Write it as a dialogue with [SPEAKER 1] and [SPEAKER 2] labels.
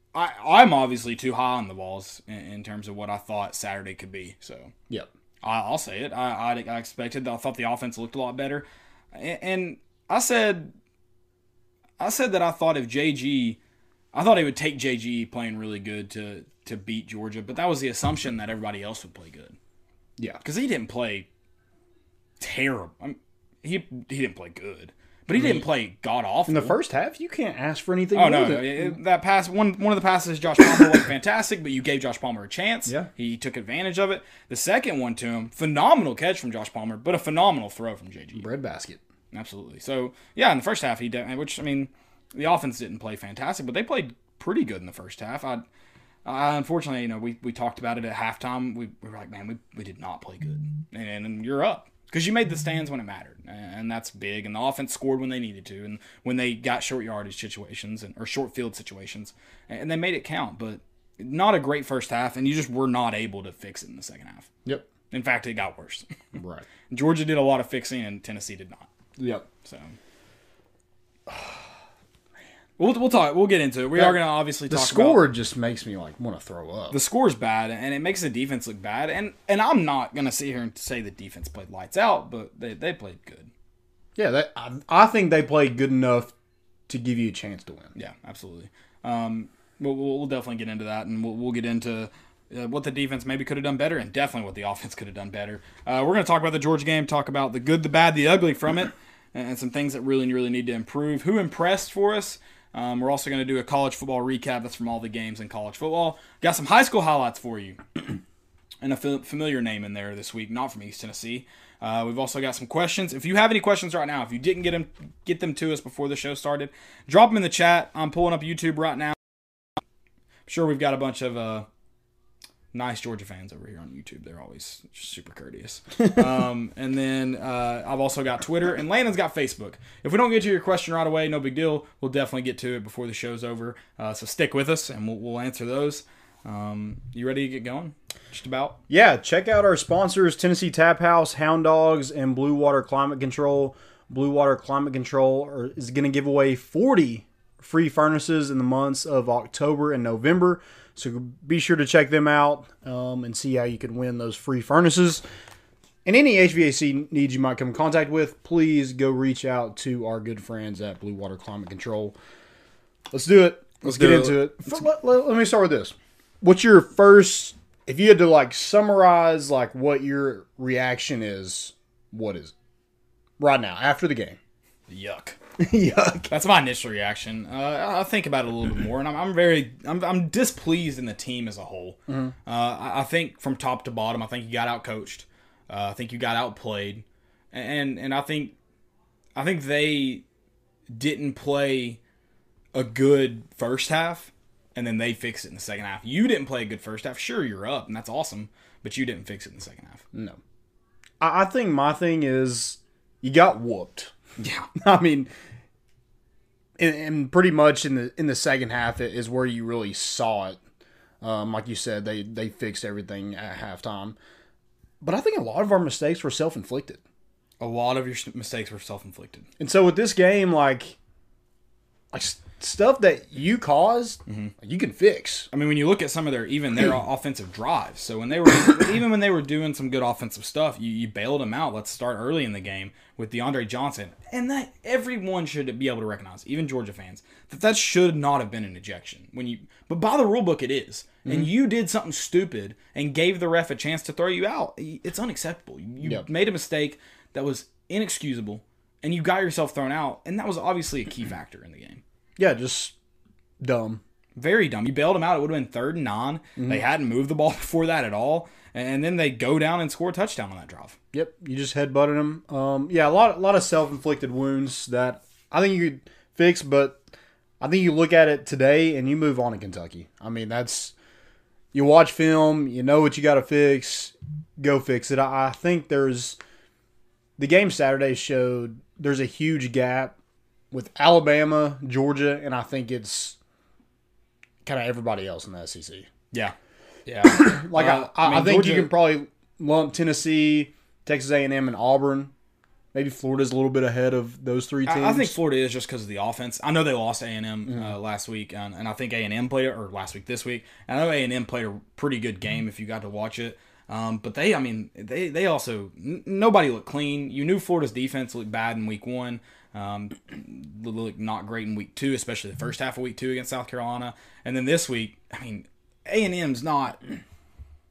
[SPEAKER 1] I I'm obviously too high on the balls in, in terms of what I thought Saturday could be. So
[SPEAKER 2] Yep.
[SPEAKER 1] I, I'll say it. I, I I expected. I thought the offense looked a lot better, and, and I said, I said that I thought if JG, I thought it would take JG playing really good to to beat Georgia, but that was the assumption that everybody else would play good.
[SPEAKER 2] Yeah.
[SPEAKER 1] because he didn't play terrible. I mean, he he didn't play good, But he didn't play god awful.
[SPEAKER 2] Mm. In the first mm. half, you can't ask for anything.
[SPEAKER 1] Oh no,
[SPEAKER 2] more
[SPEAKER 1] no,
[SPEAKER 2] than-
[SPEAKER 1] it- that pass one one of the passes Josh Palmer was fantastic, but you gave Josh Palmer a chance.
[SPEAKER 2] Yeah.
[SPEAKER 1] he took advantage of it. The second one to him, phenomenal catch from Josh Palmer, but a phenomenal throw from JG.
[SPEAKER 2] breadbasket.
[SPEAKER 1] Absolutely. So yeah, in the first half he did, which I mean, the offense didn't play fantastic, but they played pretty good in the first half. I, I unfortunately, you know, we, we talked about it at halftime. We, we were like, man, we, we did not play good, and, and you're up because you made the stands when it mattered, and that's big. And the offense scored when they needed to, and when they got short yardage situations and or short field situations, and they made it count. But not a great first half, and you just were not able to fix it in the second half.
[SPEAKER 2] Yep.
[SPEAKER 1] In fact, it got worse.
[SPEAKER 2] Right.
[SPEAKER 1] Georgia did a lot of fixing, and Tennessee did not.
[SPEAKER 2] Yep.
[SPEAKER 1] So, we'll, we'll talk. We'll get into it. We are going to obviously
[SPEAKER 2] The
[SPEAKER 1] talk
[SPEAKER 2] score
[SPEAKER 1] About,
[SPEAKER 2] just makes me like want to throw up.
[SPEAKER 1] the score's bad, and it makes the defense look bad. And and I'm not going to sit here and say the defense played lights out, but they, they played good.
[SPEAKER 2] yeah, that, I, I think they played good enough to give you a chance to win.
[SPEAKER 1] Yeah, absolutely. Um, we'll, we'll we'll definitely get into that, and we'll, we'll get into uh, what the defense maybe could have done better, and definitely what the offense could have done better. Uh, we're going to talk about the Georgia game, talk about the good, the bad, the ugly from it, and, and some things that really, really need to improve. Who impressed for us? Um, we're also going to do a college football recap. That's from all the games in college football. Got some high school highlights for you and a fa- familiar name in there this week, not from East Tennessee. Uh, we've also got some questions. If you have any questions right now, if you didn't get them, get them to us before the show started, drop them in the chat. I'm pulling up YouTube right now. I'm sure we've got a bunch of uh, nice Georgia fans over here on YouTube. They're always just super courteous. um, and then uh, I've also got Twitter, and Landon's got Facebook. If we don't get to your question right away, no big deal. We'll definitely get to it before the show's over. Uh, so stick with us, and we'll, we'll answer those. Um, you ready to get going? Just about.
[SPEAKER 2] Yeah, check out our sponsors Tennessee Tap House, Hound Dogs, and Blue Water Climate Control. Blue Water Climate Control are- is going to give away 40 free furnaces in the months of October and November. So be sure to check them out um, and see how you can win those free furnaces. And any HVAC needs you might come in contact with, please go reach out to our good friends at Blue Water Climate Control. Let's do it. Let's, get
[SPEAKER 1] do it.
[SPEAKER 2] into it. F- let- let- let me start with this. What's your first if you had to like summarize like what your reaction is, what is it? Right now, after the game.
[SPEAKER 1] Yuck.
[SPEAKER 2] Yuck.
[SPEAKER 1] That's my initial reaction. Uh, I'll think about it a little bit more, and I'm, I'm very, I'm, I'm displeased in the team as a whole. Uh, I, I think from top to bottom, I think you got outcoached. Uh, I think you got outplayed, and and I think, I think they didn't play a good first half, and then they fixed it in the second half. You didn't play a good first half. Sure, you're up, and that's awesome, but you didn't fix it in the second half.
[SPEAKER 2] No. I, I think my thing is you got whooped.
[SPEAKER 1] Yeah,
[SPEAKER 2] I mean and, and pretty much in the in the second half it is where you really saw it. Um, like you said, they they fixed everything at halftime. But I think a lot of our mistakes were self inflicted.
[SPEAKER 1] a lot of your s- mistakes were self inflicted.
[SPEAKER 2] And so with this game, like, like s- stuff that you caused, you can fix.
[SPEAKER 1] I mean, when you look at some of their even their offensive drives, so when they were even when they were doing some good offensive stuff, you, you bailed them out. Let's start early in the game with DeAndre Johnson, and that everyone should be able to recognize, even Georgia fans, that that should not have been an ejection. When you, but by the rule book, it is. and you did something stupid and gave the ref a chance to throw you out. It's unacceptable. You
[SPEAKER 2] Yep.
[SPEAKER 1] made a mistake that was inexcusable, and you got yourself thrown out, and that was obviously a key factor in the game
[SPEAKER 2] Yeah, just dumb.
[SPEAKER 1] very dumb. You bailed them out. It would have been third and 9 They hadn't moved the ball before that at all, and then they go down and score a touchdown on that drive.
[SPEAKER 2] Yep, you just headbutted him. Um, yeah, a lot, a lot of self inflicted wounds that I think you could fix, but I think you look at it today and you move on to Kentucky. I mean, that's you watch film, you know what you got to fix, go fix it. I, I think there's the game Saturday showed there's a huge gap with Alabama, Georgia, and I think it's kind of everybody else in the E SEC.
[SPEAKER 1] Yeah, yeah.
[SPEAKER 2] Like
[SPEAKER 1] Uh,
[SPEAKER 2] I, I,
[SPEAKER 1] I
[SPEAKER 2] I,
[SPEAKER 1] mean,
[SPEAKER 2] think you
[SPEAKER 1] Georgia-
[SPEAKER 2] can probably lump Tennessee, Texas A and M, and Auburn. Maybe Florida's a little bit ahead of those three teams.
[SPEAKER 1] I, I think Florida is just because of the offense. I know they lost A and M uh, last week, and, and I think A and M played it or last week this week. And I know A and M played a pretty good game if you got to watch it. Um, but they, I mean, they they also n- nobody looked clean. You knew Florida's defense looked bad in week one. Um, looked not great in week two, especially the first half of week two against South Carolina. And then this week, I mean, A and M's not